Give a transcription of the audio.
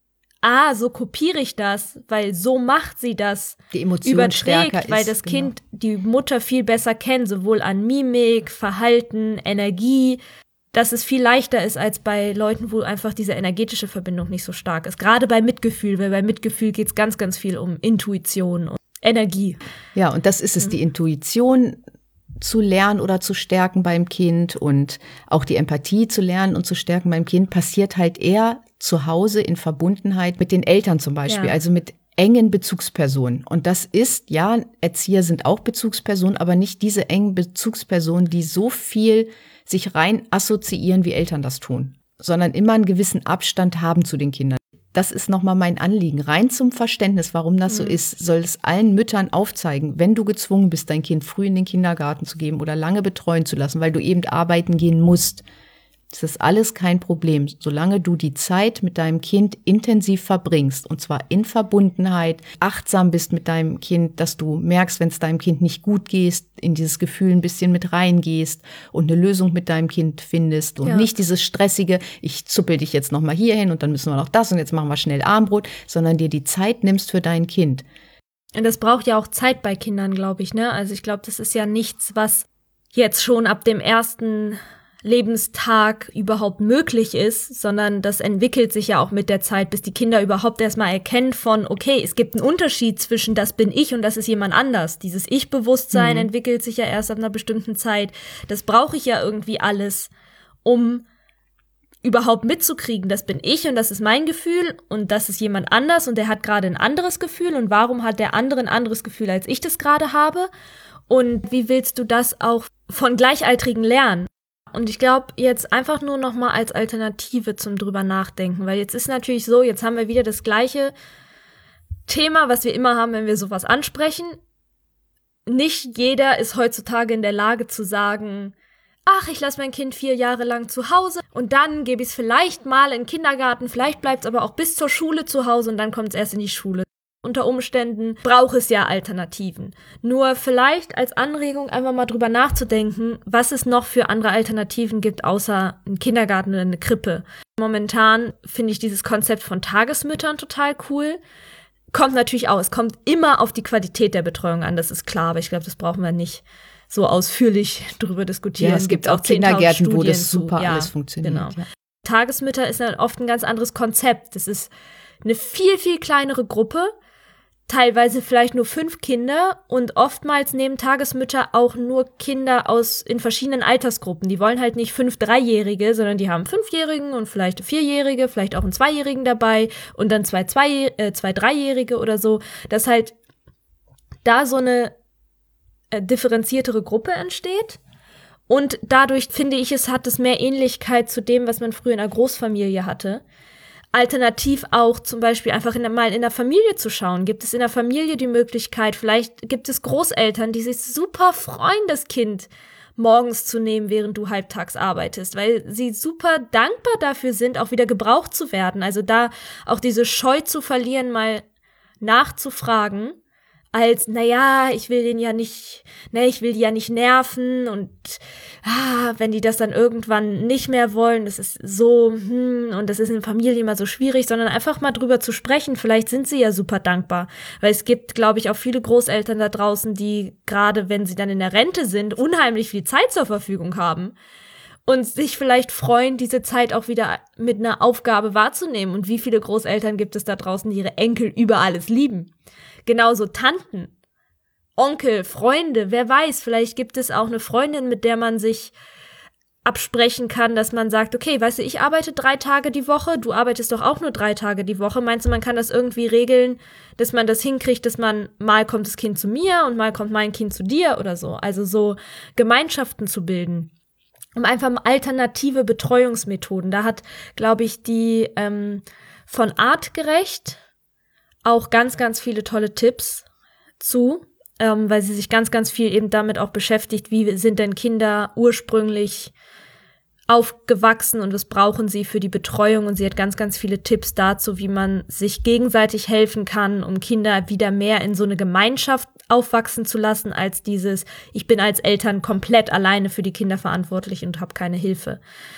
ah, so kopiere ich das, weil so macht sie das, die Emotion überträgt, ist, weil das genau. Kind die Mutter viel besser kennt, sowohl an Mimik, Verhalten, Energie, dass es viel leichter ist als bei Leuten, wo einfach diese energetische Verbindung nicht so stark ist. Gerade bei Mitgefühl, weil bei Mitgefühl geht es ganz, ganz viel um Intuition und Energie. Ja, und das ist es, mhm. die Intuition zu lernen oder zu stärken beim Kind und auch die Empathie zu lernen und zu stärken beim Kind passiert halt eher zu Hause in Verbundenheit mit den Eltern zum Beispiel, ja. also mit engen Bezugspersonen. Und das ist, ja, Erzieher sind auch Bezugspersonen, aber nicht diese engen Bezugspersonen, die so viel sich rein assoziieren, wie Eltern das tun, sondern immer einen gewissen Abstand haben zu den Kindern das ist nochmal mein Anliegen. Rein zum Verständnis, warum das so mhm. ist, soll es allen Müttern aufzeigen, wenn du gezwungen bist, dein Kind früh in den Kindergarten zu geben oder lange betreuen zu lassen, weil du eben arbeiten gehen musst, das ist alles kein Problem, solange du die Zeit mit deinem Kind intensiv verbringst und zwar in Verbundenheit, achtsam bist mit deinem Kind, dass du merkst, wenn es deinem Kind nicht gut geht, in dieses Gefühl ein bisschen mit reingehst und eine Lösung mit deinem Kind findest und ja. nicht dieses stressige, ich zuppel dich jetzt noch mal hierhin und dann müssen wir noch das und jetzt machen wir schnell Armbrot, sondern dir die Zeit nimmst für dein Kind. Und das braucht ja auch Zeit bei Kindern, glaube ich, ne? Also ich glaube, das ist ja nichts, was jetzt schon ab dem ersten Lebenstag überhaupt möglich ist, sondern das entwickelt sich ja auch mit der Zeit, bis die Kinder überhaupt erstmal erkennen von, okay, es gibt einen Unterschied zwischen das bin ich und das ist jemand anders. Dieses Ich-Bewusstsein mhm. entwickelt sich ja erst ab einer bestimmten Zeit. Das brauche ich ja irgendwie alles, um überhaupt mitzukriegen, das bin ich und das ist mein Gefühl und das ist jemand anders und der hat gerade ein anderes Gefühl und warum hat der andere ein anderes Gefühl, als ich das gerade habe? Und wie willst du das auch von Gleichaltrigen lernen? Und ich glaube, jetzt einfach nur noch mal als Alternative zum drüber nachdenken, weil jetzt ist natürlich so, jetzt haben wir wieder das gleiche Thema, was wir immer haben, wenn wir sowas ansprechen. Nicht jeder ist heutzutage in der Lage zu sagen, ach, ich lasse mein Kind vier Jahre lang zu Hause und dann gebe ich es vielleicht mal in den Kindergarten, vielleicht bleibt es aber auch bis zur Schule zu Hause und dann kommt es erst in die Schule. Unter Umständen braucht es ja Alternativen. Nur vielleicht als Anregung einfach mal drüber nachzudenken, was es noch für andere Alternativen gibt, außer ein Kindergarten oder eine Krippe. Momentan finde ich dieses Konzept von Tagesmüttern total cool. Kommt natürlich auch, es kommt immer auf die Qualität der Betreuung an, das ist klar, aber ich glaube, das brauchen wir nicht so ausführlich drüber diskutieren. Ja, es gibt, gibt auch Kindergärten, wo das super zu. alles funktioniert. Genau. Ja. Tagesmütter ist dann oft ein ganz anderes Konzept. Das ist eine viel, viel kleinere Gruppe, teilweise vielleicht nur fünf Kinder und oftmals nehmen Tagesmütter auch nur Kinder aus in verschiedenen Altersgruppen. Die wollen halt nicht fünf Dreijährige, sondern die haben Fünfjährigen und vielleicht Vierjährige, vielleicht auch einen Zweijährigen dabei und dann zwei, zwei, äh, zwei Dreijährige oder so. Dass halt da so eine äh, differenziertere Gruppe entsteht. Und dadurch finde ich, es hat es mehr Ähnlichkeit zu dem, was man früher in einer Großfamilie hatte. Alternativ auch zum Beispiel einfach in, mal in der Familie zu schauen. Gibt es in der Familie die Möglichkeit, vielleicht gibt es Großeltern, die sich super freuen, das Kind morgens zu nehmen, während du halbtags arbeitest, weil sie super dankbar dafür sind, auch wieder gebraucht zu werden. Also da auch diese Scheu zu verlieren, mal nachzufragen als, naja, ich will den ja nicht, ne, ich will die ja nicht nerven und ah, wenn die das dann irgendwann nicht mehr wollen, das ist so, hm, und das ist in Familie immer so schwierig, sondern einfach mal drüber zu sprechen, vielleicht sind sie ja super dankbar. Weil es gibt, glaube ich, auch viele Großeltern da draußen, die gerade, wenn sie dann in der Rente sind, unheimlich viel Zeit zur Verfügung haben und sich vielleicht freuen, diese Zeit auch wieder mit einer Aufgabe wahrzunehmen. Und wie viele Großeltern gibt es da draußen, die ihre Enkel über alles lieben? Genauso Tanten, Onkel, Freunde, wer weiß, vielleicht gibt es auch eine Freundin, mit der man sich absprechen kann, dass man sagt, okay, weißt du, ich arbeite drei Tage die Woche, du arbeitest doch auch nur drei Tage die Woche. Meinst du, man kann das irgendwie regeln, dass man das hinkriegt, dass man mal kommt das Kind zu mir und mal kommt mein Kind zu dir oder so? Also so Gemeinschaften zu bilden, um einfach alternative Betreuungsmethoden. Da hat, glaube ich, die ähm, von Artgerecht auch ganz, ganz viele tolle Tipps zu, ähm, weil sie sich ganz, ganz viel eben damit auch beschäftigt, wie sind denn Kinder ursprünglich aufgewachsen und was brauchen sie für die Betreuung. Und sie hat ganz, ganz viele Tipps dazu, wie man sich gegenseitig helfen kann, um Kinder wieder mehr in so eine Gemeinschaft aufwachsen zu lassen, als dieses, ich bin als Eltern komplett alleine für die Kinder verantwortlich und habe keine Hilfe.